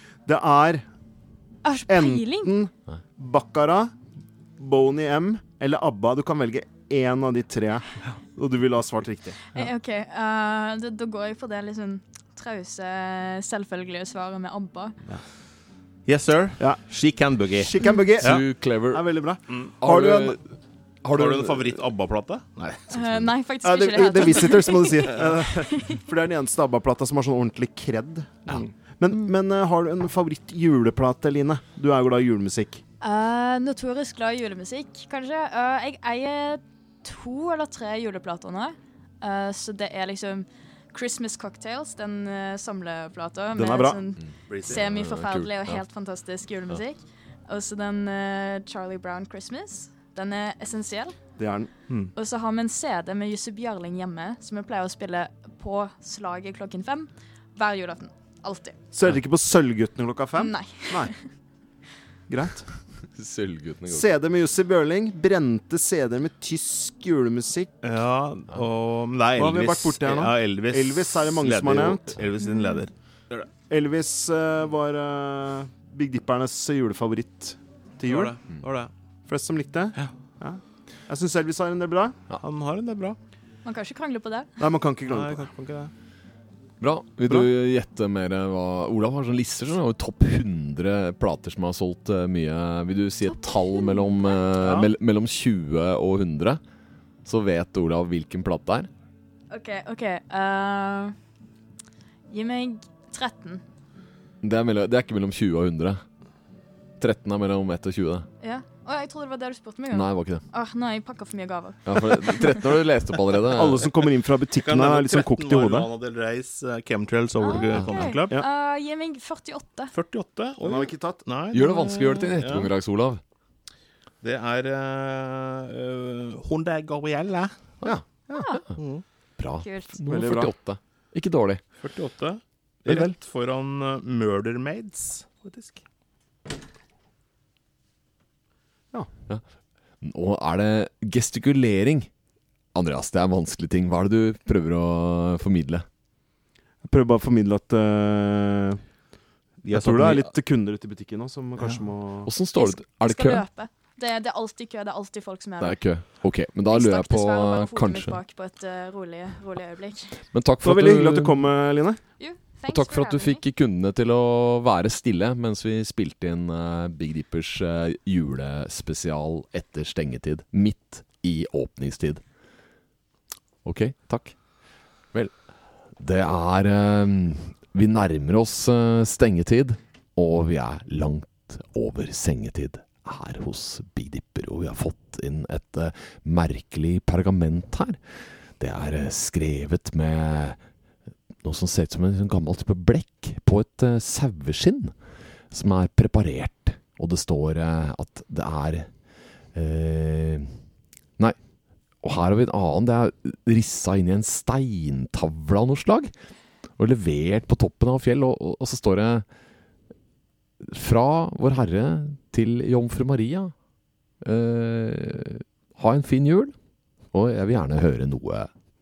Det er Jeg har ikke peiling. enten Baccara, Boney M eller ABBA. Du kan velge én av de tre, og du vil ha svart riktig. Eh, OK, eh, da, da går jeg for det liksom trause, selvfølgelige svaret med ABBA. Yes, sir. Ja. She can boogie. Chicken boogie Too ja. clever. Mm. er veldig bra. Har du en Har du en favoritt ABBA-plate? Nei. Eh, nei, faktisk Ja, ikke i det, det hele The tatt. Visitors, må du si. Eh, For det er den eneste ABBA-plata som har sånn ordentlig Mm. Mm. kred. Men, men eh, har du en favoritt juleplate, Line? Du er jo glad i julemusikk. Eh, notorisk glad i julemusikk, kanskje. Eh, jeg eier to eller tre juleplater nå. Eh, så det er liksom Christmas Cocktails, den uh, samleplata. Den er bra. Sånn Mm. Breezy. Semiforferdelig Ja, og kult. Ja. helt fantastisk julemusikk. Og så den eh, Charlie Brown Christmas. Den er essensiell. Det er den. Mm. Og så har vi en CD med Jussi Bjørling hjemme, som vi pleier å spille på slaget klokken fem hver julaften. Alltid. Så er dere ikke på Sølvguttene klokka fem? Nei. Greit. Sølvguttene går CD med Jussi Bjørling. Brente CD-er med tysk julemusikk. Ja, og men det er Elvis. Hva har vi vært borti her nå? Ja, Elvis, er det mange som har leder jo- nevnt. Elvis sin leder. Elvis eh, var eh, Big Dippernes julefavoritt til jul. Var det, var det. Flest som likte. Ja. Jeg syns Elvis har en del bra. Han har en del bra. Man kan ikke krangle på det. Nei, man kan ikke Nei, glemme kan- kan ikke det. Bra. Vil du gjette mer hva Olav har sånn lister som har jo topp 100 plater som har solgt eh, mye. Vil du si et tall mellom, eh, mell- mellom 20 og 100? Så vet Olav hvilken plate det er. OK, OK. eh, gi meg 13. Det er, mellom, det er ikke mellom 20 og 100. 13 er mellom 1 og 20. Ja. Å, jeg trodde det var det du spurte meg om. Nei, det var ikke det. Åh, nå har jeg pakka for mye gaver. Ja, for det- 13 har du lest opp allerede. Alle som kommer inn fra butikken her, er litt sånn kokt i hodet. Lana Del Reys eh, Chemtrails over the Country Club. Eh, gi meg 48. 48. Den har vi ikke tatt. Nei, den Gjør det er- vanskelig å gjøre det til en etterkonkurranse, Olav. Det er uh, Honda Gabriella. Ja. Bra. Kult. Nummer Veldig bra. 48. Ikke dårlig. 48. Vel, vel. Rett foran eh, Murder Maids, faktisk. Nå er det gestikulering. Andreas, det er vanskelige ting. Hva er det du prøver å formidle? Jeg prøver bare å formidle at eh, har Jeg tror det er tatt mye- litt kunder ute i butikken nå som kanskje må Åssen står det Er det Skal kø? løpe. Det, det er alltid kø. Det er alltid folk som er Det der. er kø. Ok, men da lurer jeg på Dessverre bare hodet mitt kanskje. bak på et eh, rolig, rolig øyeblikk. Men takk for Det var veldig hyggelig at at du kom, eh, Line. Jo, Og takk for at du fikk kundene til å være stille mens vi spilte inn eh, Big Dippers eh, julespesial etter stengetid. Midt i åpningstid. Ok, takk. Vel, det er eh, Vi nærmer oss eh, stengetid, og vi er langt over sengetid her hos Big Dipper. Og vi har fått inn et eh, merkelig pergament her. Det er eh, skrevet med noe som ser ut som en sånn gammel type blekk på et eh, saueskinn som er preparert. Og det står eh, at det er eh, Nei. Og her har vi en annen. Det er rissa inn i en steintavle av noe slag. Og levert på toppen av et fjell. Og, og, og så står det Fra Vår Herre til Jomfru Maria. Eh, ha en fin jul. Og jeg vil gjerne høre noe